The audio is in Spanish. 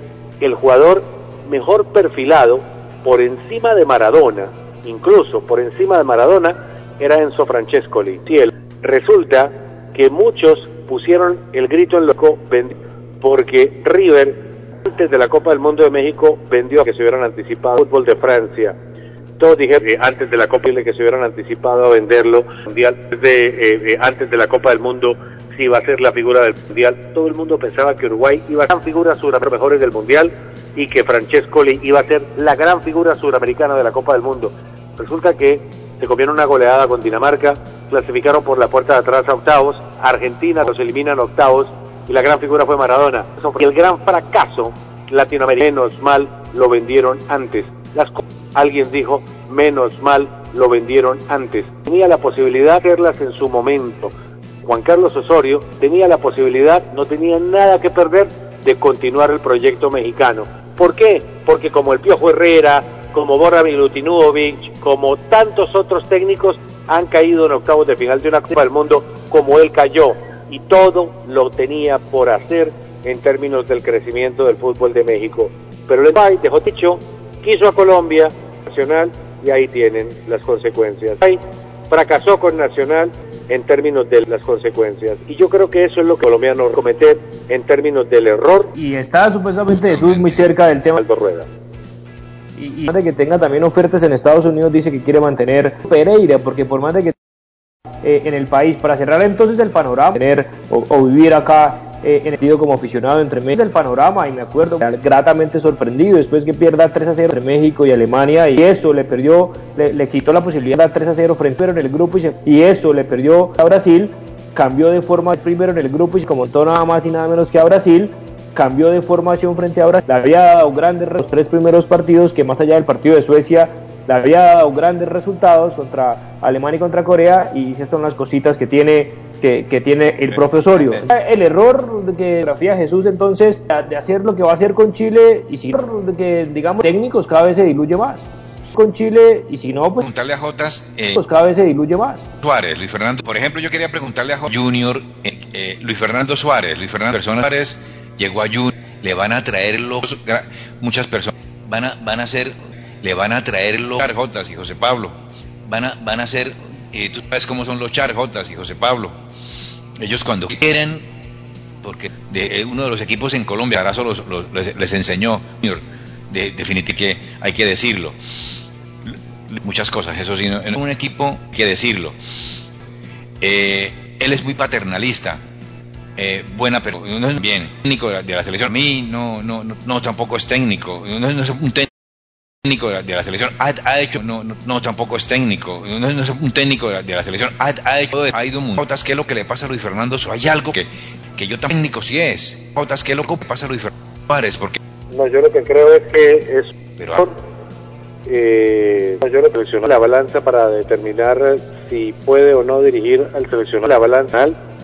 el jugador mejor perfilado por encima de Maradona, incluso por encima de Maradona, era Enzo Francescoli. Resulta que muchos pusieron el grito en loco porque River antes de la Copa del Mundo de México vendió que se hubieran anticipado el fútbol de Francia. Todos dijeron que antes de la Copa que se hubieran anticipado a venderlo mundial de, eh, eh, antes de la Copa del Mundo si iba a ser la figura del mundial. Todo el mundo pensaba que Uruguay iba a ser figura suramericana del mundial y que Francescoli iba a ser la gran figura suramericana de la Copa del Mundo. Resulta que se comieron una goleada con Dinamarca, clasificaron por la puerta de atrás a octavos, Argentina los eliminan octavos y la gran figura fue Maradona. Y el gran fracaso latinoamericano, menos mal lo vendieron antes. Las alguien dijo, menos mal lo vendieron antes. Tenía la posibilidad de hacerlas en su momento. Juan Carlos Osorio tenía la posibilidad, no tenía nada que perder de continuar el proyecto mexicano. ¿Por qué? Porque como el Piojo Herrera, como Borra Milutinovic, como tantos otros técnicos han caído en octavos de final de una Copa del Mundo como él cayó y todo lo tenía por hacer en términos del crecimiento del fútbol de México. Pero el Bay dejó dicho, quiso a Colombia, Nacional, y ahí tienen las consecuencias. Bay fracasó con Nacional en términos de las consecuencias. Y yo creo que eso es lo que colombiano cometer en términos del error. Y está supuestamente Jesús muy cerca del tema. Aldo Rueda. Y, y de que tenga también ofertas en Estados Unidos, dice que quiere mantener Pereira, porque por más de que eh, en el país, para cerrar entonces el panorama, tener o, vivir acá eh, en el sentido como aficionado entre México del panorama y me acuerdo gratamente sorprendido después que pierda 3 a 0 entre México y Alemania y eso le perdió, le, quitó la posibilidad de dar 3 a 0 frente pero en el grupo y, se, y eso le perdió a Brasil, cambió de forma primero en el grupo y se comentó nada más y nada menos que a Brasil cambió de formación frente a Brasil, le había dado grandes los tres primeros partidos que más allá del partido de Suecia había dado grandes resultados contra Alemania y contra Corea y esas son las cositas que tiene que, que, tiene el profesorio. El error que grafía Jesús entonces de hacer lo que va a hacer con Chile y si que digamos técnicos cada vez se diluye más. Con Chile y si no pues preguntarle a Jotas eh, pues cada vez se diluye más. Suárez Luis Fernando por ejemplo yo quería preguntarle a Jotas Junior eh, eh, Luis Fernando Suárez Luis Fernando Suárez llegó a Junior le van a traer los muchas personas van a van a hacer le van a traer los Jotas y José Pablo van a van a hacer eh, tú sabes cómo son los charjotas y José Pablo ellos cuando quieren, porque de, uno de los equipos en Colombia, ahora solo les, les, enseñó, de, definitivamente que hay que decirlo, muchas cosas, eso sí, en un equipo hay que decirlo. Eh, él es muy paternalista, eh, buena pero no es bien técnico de la, de la, selección. A mí no, no, no, no tampoco es técnico, no, no es un técnico técnico de la, de la selección ha, ha, hecho no, no, no tampoco es técnico no, no, es un técnico de la, de la selección ha, ha, hecho ha ido qué es lo que le pasa a Luis Fernando hay algo que, que yo también técnico sí es qué es lo que pasa a Luis Fernando porque no yo lo que creo es que es pero eh, yo lo seleccionó la balanza para determinar si puede o no dirigir al seleccionado la balanza